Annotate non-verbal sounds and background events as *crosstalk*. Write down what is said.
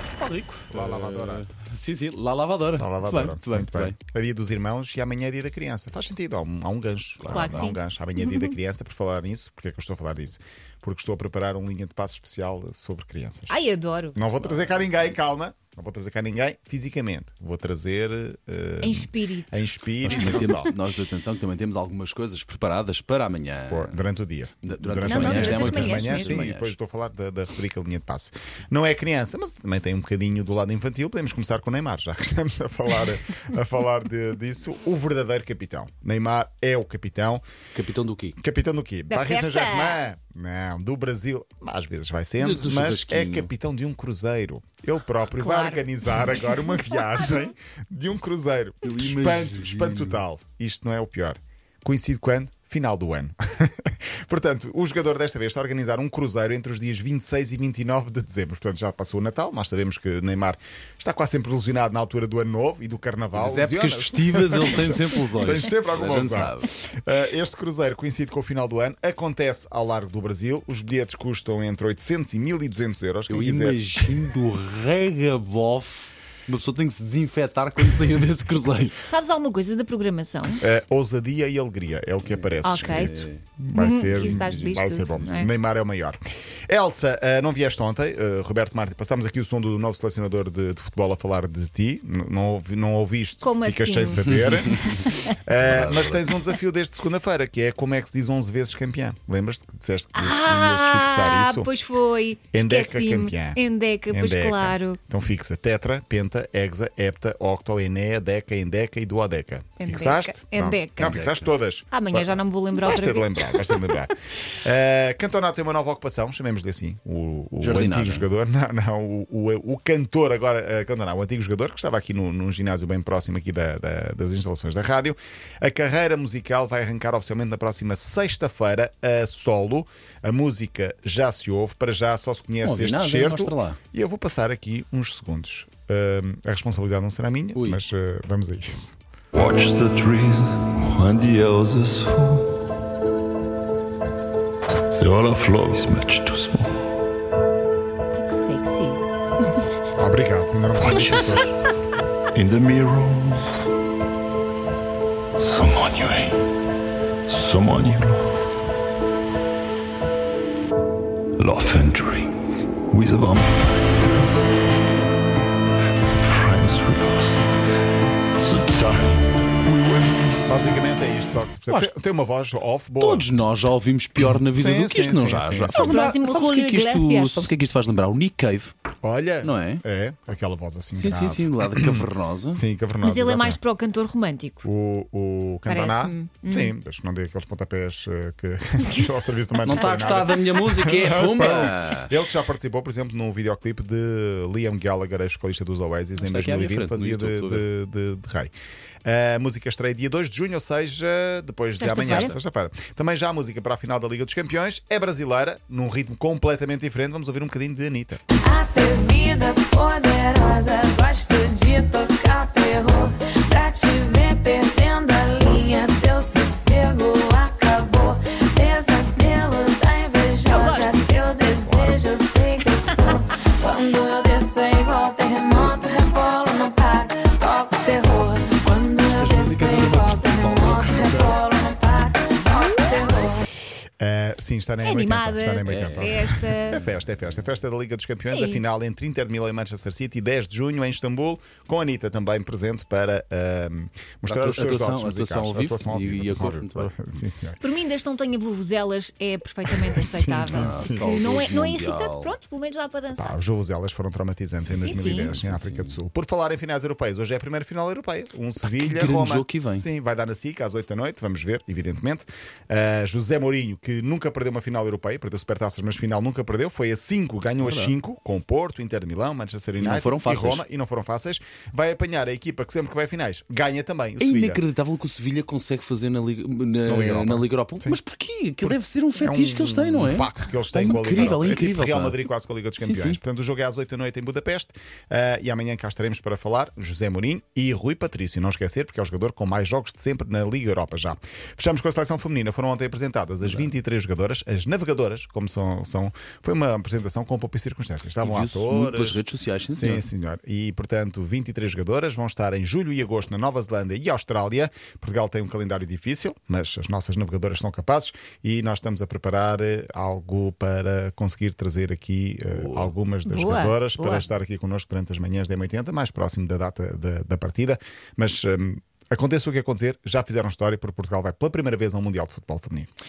Rico. Lá, lavadora. Sim, sim, lá lavadora. Lá, Muito lavadora. Eh, bem, muito bem, muito bem. É dia dos irmãos e amanhã é dia da criança. Faz sentido, há um, há um gancho. Claro que há sim. um gancho. Amanhã é dia da criança, por falar nisso, porque é que eu estou a falar disso? Porque estou a preparar um linha de passo especial sobre crianças. Ai, adoro. Não vou trazer cá ninguém, calma. Não vou trazer cá ninguém fisicamente. Vou trazer eh, Em espírito. em espírito. Nós, também só. *laughs* temos, nós, atenção, que também temos algumas coisas preparadas para amanhã. Pô, Durante o dia. Du- durante as Não, não, manhãs, durante né? as Muitas manhãs mesmo. sim, e depois estou a falar da, da rubrica linha de passe. Não é criança, mas também tem um bocadinho do lado infantil. Podemos começar com o Neymar, já que estamos a falar, a falar de- disso. O verdadeiro capitão. Neymar é o capitão. Capitão do Ki. Capitão do quê? Da festa. Saint-Germain? Não, do Brasil. Às vezes vai sendo, Do- do mas é churrasquinho. capitão de um cruzeiro. Ele próprio Claro. vai organizar agora *laughs* uma viagem de um cruzeiro. Espanto, espanto total. Isto não é o pior. Coincide quando? Final do ano. *laughs* Portanto, o jogador desta vez está a organizar um cruzeiro entre os dias 26 e 29 de dezembro. Portanto, já passou o Natal. Nós sabemos que Neymar está quase sempre ilusionado na altura do Ano Novo e do Carnaval. As épocas Ilusiona-se. festivas ele tem sempre lesões. Tem sempre alguma A gente opção. sabe. Uh, este cruzeiro coincide com o final do ano, acontece ao largo do Brasil. Os bilhetes custam entre 800 e 1200 euros. Quem Eu quiser. imagino o regabof. Uma pessoa tem que se desinfetar quando saiu desse cruzeiro. Sabes alguma coisa da programação? Uh, ousadia e alegria é o que aparece. Ok. escrito. Vai Hum, ser, isso dás disto vai ser bom. tudo, não é? Neymar é o maior. Elsa, uh, não vieste ontem. Uh, Roberto Martins, passámos aqui o som do novo selecionador de, de futebol a falar de ti. N- não, ouvi- não ouviste? Como Ficas assim? sem *laughs* saber. Uh, mas tens um desafio desde segunda-feira, que é como é que se diz 11 vezes campeã. Lembras-te que disseste que ias fixar Ah, isso? pois foi. Endeca Esqueci-me. campeã. Endeca, pois Endeca. claro. Então fixa tetra, penta, hexa, hepta, octo, enea, deca, endeca e duodeca. Endeca. Fixaste? Endeca. Não, não fixaste todas. Amanhã já não me vou lembrar Vais ter outra de vez. lembrar, vais ter de lembrar. uh, Cantona tem uma nova ocupação, chamemos-lhe assim. O, o Jardinagem. antigo jogador, não, não, o, o, o cantor agora, uh, Cantona, o antigo jogador que estava aqui no, num ginásio bem próximo aqui da- da- das instalações da rádio. A carreira musical vai arrancar oficialmente na próxima sexta-feira, a solo. A música já se ouve, para já só se Não conhece ouvi este nada, certo. mostra lá. E eu vou passar aqui uns segundos. Uh, a responsabilidade não será minha, Ui. mas uh, vamos a isso. Watch the trees when the houses fall. The other floor is much too small. Que sexy. Obrigado, ainda não falei. Watch yourself in the mirror. Someone you hate, someone you love. Love and drink with the vampires. The friends we lost, the time we waste. Basicamente é isto, só que se percebe. Tem- Tem uma voz off boa. *laughs* Todos nós já ouvimos pior na vida Sim, do que isto, sim, não sim, já? sim, já. sim. Sabes, O próximo sabes o que é que isto, Julio sabes o que é que isto faz lembrar? O Nick Cave. Olha. Não é? É, aquela voz assim. Sim, sim, grave. sim, *laughs* lá da cavernosa. Sim, cavernosa. Mas ele é mais exatamente. para o cantor romântico. O, o Cantona. Parece-me. Hum. Sim, deixa que não dei aqueles pontapés eh, que *laughs* ao serviço do Manchester Não está a United. gostar da minha música, é pumba! Ele que já participou, por exemplo, num videoclipe de Liam Gallagher, ex-vocalista dos Oasis, em Está aqui à minha 2020, frente, no fazia de, YouTube, de, de, de Harry. A música estreia dia 2 de junho, ou seja, depois de Sexta-feira. amanhã, sexta-feira. Também já a música para a final da Liga dos Campeões é brasileira, num ritmo completamente diferente. Vamos ouvir um bocadinho de Anitta. Atrevida, poderosa, gosto de tocar terror. Pra te ver perdendo a linha, teu sossego acabou. Pesadelo da invejosa, gosto. teu desejo, eu sei que eu sou. Quando eu desço é igual terremoto, rebolo não para, toco terror. Quando eu desço é igual terremoto, rebolo não para, toco terror. Ah, sim, está na É Emma Campa, animada. Está na Emma É Campa. É festa. festa, é festa. É festa da Liga dos Campeões, Sim. a final entre Inter de Milão e Manchester City, 10 de junho em Istambul, com a Anitta também presente para ahm, mostrar Atu- os seus atuação- dotes musicais. atuação ao vivo e- e atuação a cor, ao vivo. Sim, senhor. Por mim, desde que não tenha vuvuzelas, *laughs* é perfeitamente aceitável. sim, Porque sim. Não, é, Sim. não é Mundial. irritante. Pronto, pelo menos dá para Pá, dançar. os vuvuzelas foram traumatizantes em Sim, sim, 2010 sim, em África do Sul. Por falar em finais europeias, hoje é a primeira final europeia. Um Sevilha, grande Roma. jogo que vem. Sim, vai dar na SIC às 8 da noite, vamos ver, evidentemente. Ah, José Mourinho, que nunca perdeu uma final europeia, perdeu supertaças, mas final nunca perdeu, foi a 5, ganhou a 5 com Porto, Inter de Milão, Manchester United foram fáceis. Roma e não foram fáceis. Vai apanhar a equipa que sempre que vai a finais ganha também, o É Sevilha. inacreditável o que o Sevilha consegue fazer na Liga, Na Liga na, Europa. na Liga Europa. Mas porquê? Que deve ser um É um fetiche que eles têm, não é? pacto que eles têm com a Liga incrível, Europa. é É tipo incrível. Real pá. Madrid quase com a Liga dos Sim, Campeões. sim. Portanto, o jogo é às 8 da noite em Budapeste uh, e amanhã cá estaremos para falar José Mourinho e Rui Patrício. Não esquecer, porque é o jogador com mais jogos de sempre na Liga Europa já. Fechamos com a seleção feminina. Foram ontem apresentadas as 23 jogadoras, as as navegadoras, como são, são foi uma apresentação com pouca circunstâncias. Estavam Viu-se muito pelas atores. redes sociais, sim, Sim, senhor. senhor. E, portanto, 23 jogadoras vão estar em julho e agosto na Nova Zelândia e Austrália. Portugal tem um calendário difícil, mas as nossas navegadoras são capazes e nós estamos a preparar eh, algo para conseguir trazer aqui eh, algumas das Boa, jogadoras boa. para estar aqui connosco durante as manhãs da M80, mais próximo da data da, da partida. Mas. hum, Aconteça o que acontecer, já fizeram história porque Portugal vai pela primeira vez ao Mundial de Futebol Feminino.